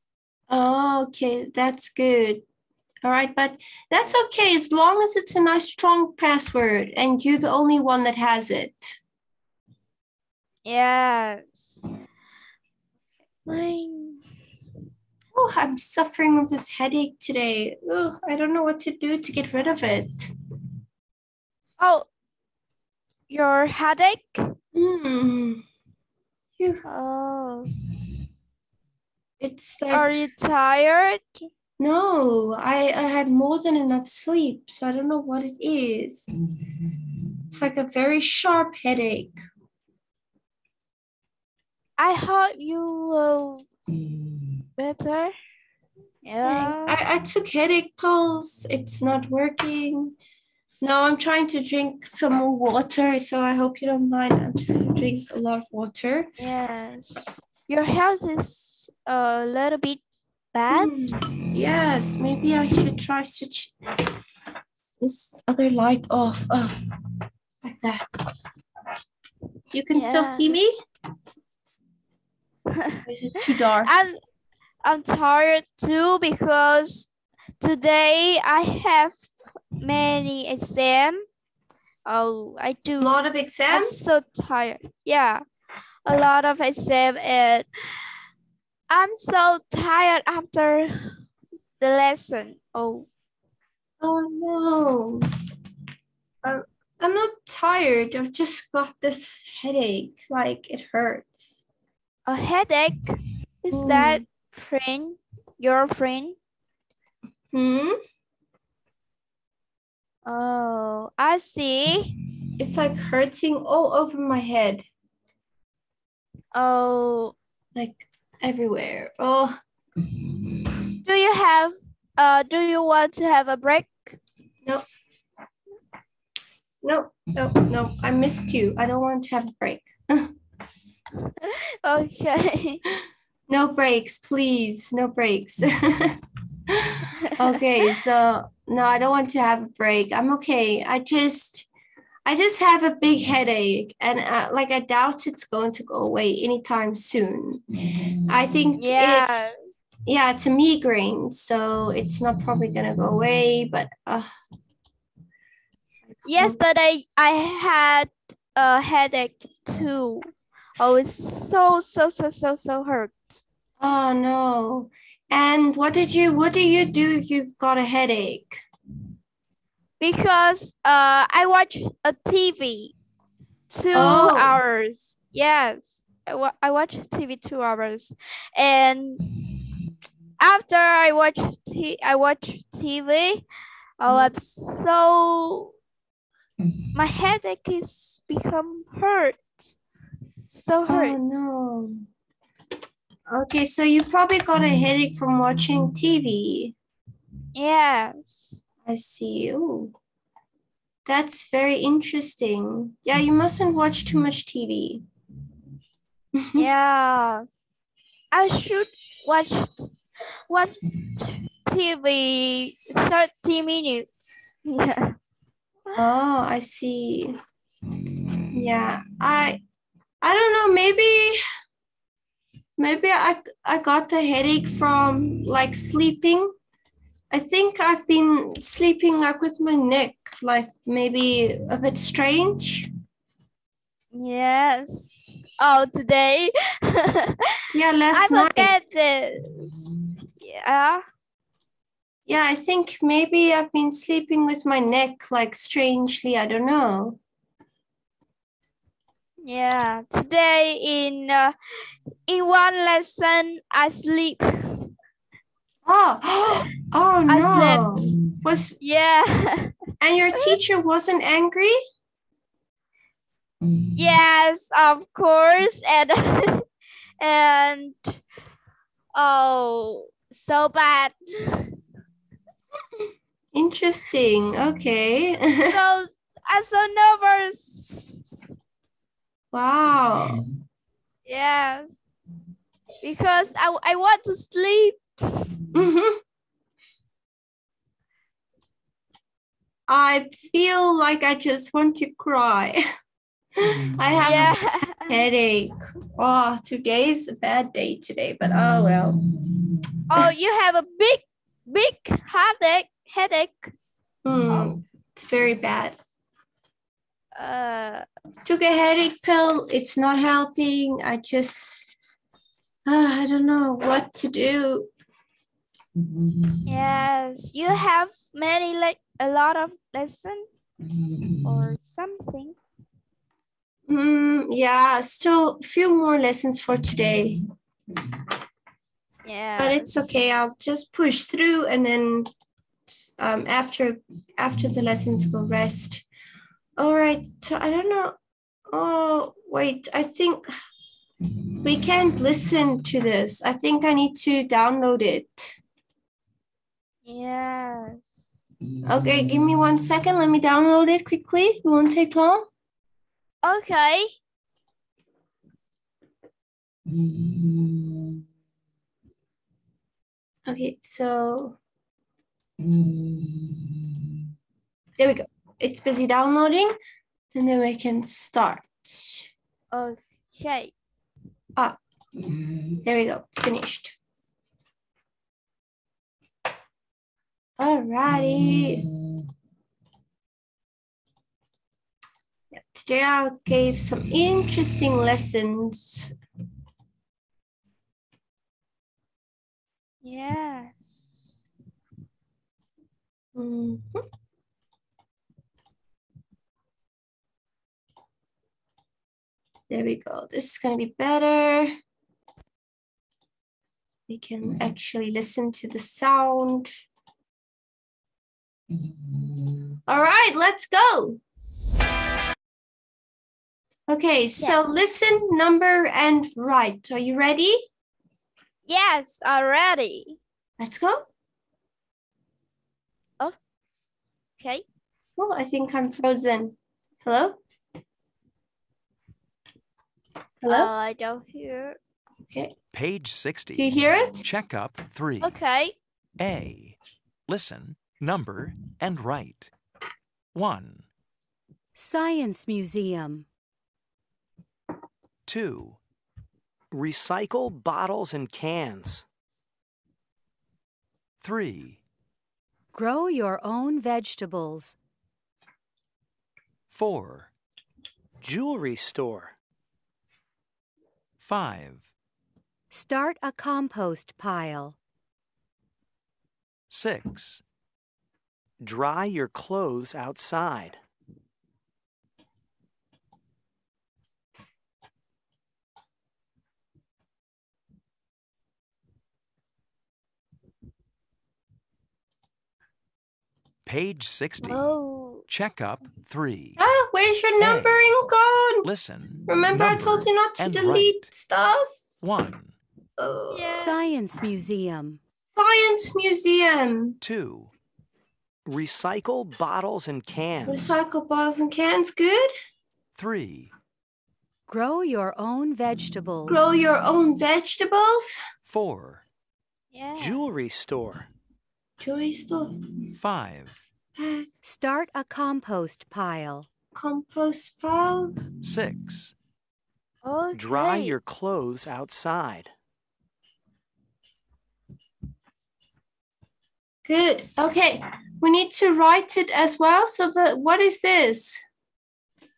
Oh, okay. That's good. All right. But that's okay as long as it's a nice, strong password and you're the only one that has it. Yes. Mine. Oh, I'm suffering with this headache today. Oh, I don't know what to do to get rid of it. Oh, your headache? Mm-hmm. Phew. Oh, It's like are you tired? No, I, I had more than enough sleep, so I don't know what it is. It's like a very sharp headache. I hope you will better. Thanks. Yeah. I, I took headache pills. It's not working. Now I'm trying to drink some more water, so I hope you don't mind. I'm just gonna drink a lot of water. Yes. Your health is a little bit bad. Yes, maybe I should try switch this other light off. Oh, like that. You can still see me? Is it too dark? I'm I'm tired too because today I have many exam. Oh, I do. A lot of exams? I'm so tired. Yeah, a lot of exam and I'm so tired after the lesson. Oh, Oh no. I'm, I'm not tired. I've just got this headache. Like it hurts. a headache. Is Mm. that friend? Your friend? Hmm? Oh, I see. It's like hurting all over my head. Oh, Like everywhere. Oh, do you have? Uh, do you want to have a break? no. No, no, no. I missed you. I don't want to have a break. Okay. No breaks, please. No breaks. okay, so no, I don't want to have a break. I'm okay. I just I just have a big headache and uh, like I doubt it's going to go away anytime soon. I think Yeah. it's yeah, it's a migraine, so it's not probably gonna go away, but uh Yesterday I had a headache too. Oh, it's so so so so so hurt. Oh no. And what did you what do you do if you've got a headache? Because uh I watch a TV two Oh. hours. Yes. I, wa- I watch TV two hours. And after I watch t- I watch TV, oh I'm so my headache is become hurt. So hurt. Oh no. Okay, so you probably got a headache from watching TV. Yes. I see. Ooh. That's very interesting. Yeah, you mustn't watch too much TV. Yeah. I should watch watch TV 30 minutes. Yeah. Oh, I see. Yeah, I I don't know, maybe maybe I I got the headache from like sleeping. I think I've been sleeping like with my neck like maybe a bit strange. Yes. Oh, today Yeah, I last night. forget this. Yeah. Yeah, I think maybe I've been sleeping with my neck like strangely, I don't know. Yeah. Today in uh, in one lesson I sleep. Oh, oh no. I slept. Was Yeah. and your teacher wasn't angry? yes, of course. And and oh so bad. Interesting. Okay. so I'm so nervous. wow. Yes. Because I, I want to sleep. Hmm I feel like I just want to cry. I have Yeah. a headache. Oh, today's a bad day today, but oh well. oh, you have a big, big headache. Headache. Hmm, It's very bad. Uh, Took a headache pill. It's not helping. I just, ah, I don't know what to do. Yes. You have many like a lot of lesson or something. Mm, yeah, still a few more lessons for today, Yeah. but it's okay. I'll just push through, and then um, after after the lessons, we'll rest. All right. So I don't know. Oh wait, I think we can't listen to this. I think I need to download it. Yes. Okay, give me one second. Let me download it quickly. It won't take long. Okay. Okay, so there we go. It's busy downloading, and then we can start. Okay. Ah, there we go. It's finished. Alrighty. Yeah, today I gave some interesting lessons. Yes. Mhm. There we go. This is going to be better. We can actually listen to the sound. All right, let's go. Okay, so listen, number, and write. Are you ready? Yes, already. Let's go. Oh, Okay. Oh, I think I'm frozen. Hello? Hello? Uh, I don't hear. okay. Page 60. Do 60. you hear it? Check up 3. Okay. A. Listen, number, and write. 1, Science Museum. 2, Recycle bottles and cans. 3, Grow your own vegetables. 4, Jewelry store. 5, Start a compost pile. 6, Dry your clothes outside. page 60. Oh, Check up 3. Ah, where's your numbering gone? Listen. Remember I told you not to delete write. stuff? 1, Oh. Yeah. Science museum. Science museum. 2, Recycle bottles and cans. Recycle bottles and cans, good. 3, Grow your own vegetables. Grow your own vegetables. 4, yeah. Jewelry store. Jewelry store. 5, Start a compost pile. Compost pile. 6, Okay. Dry your clothes outside. Good. Okay. We need to write it as well. So the what is this?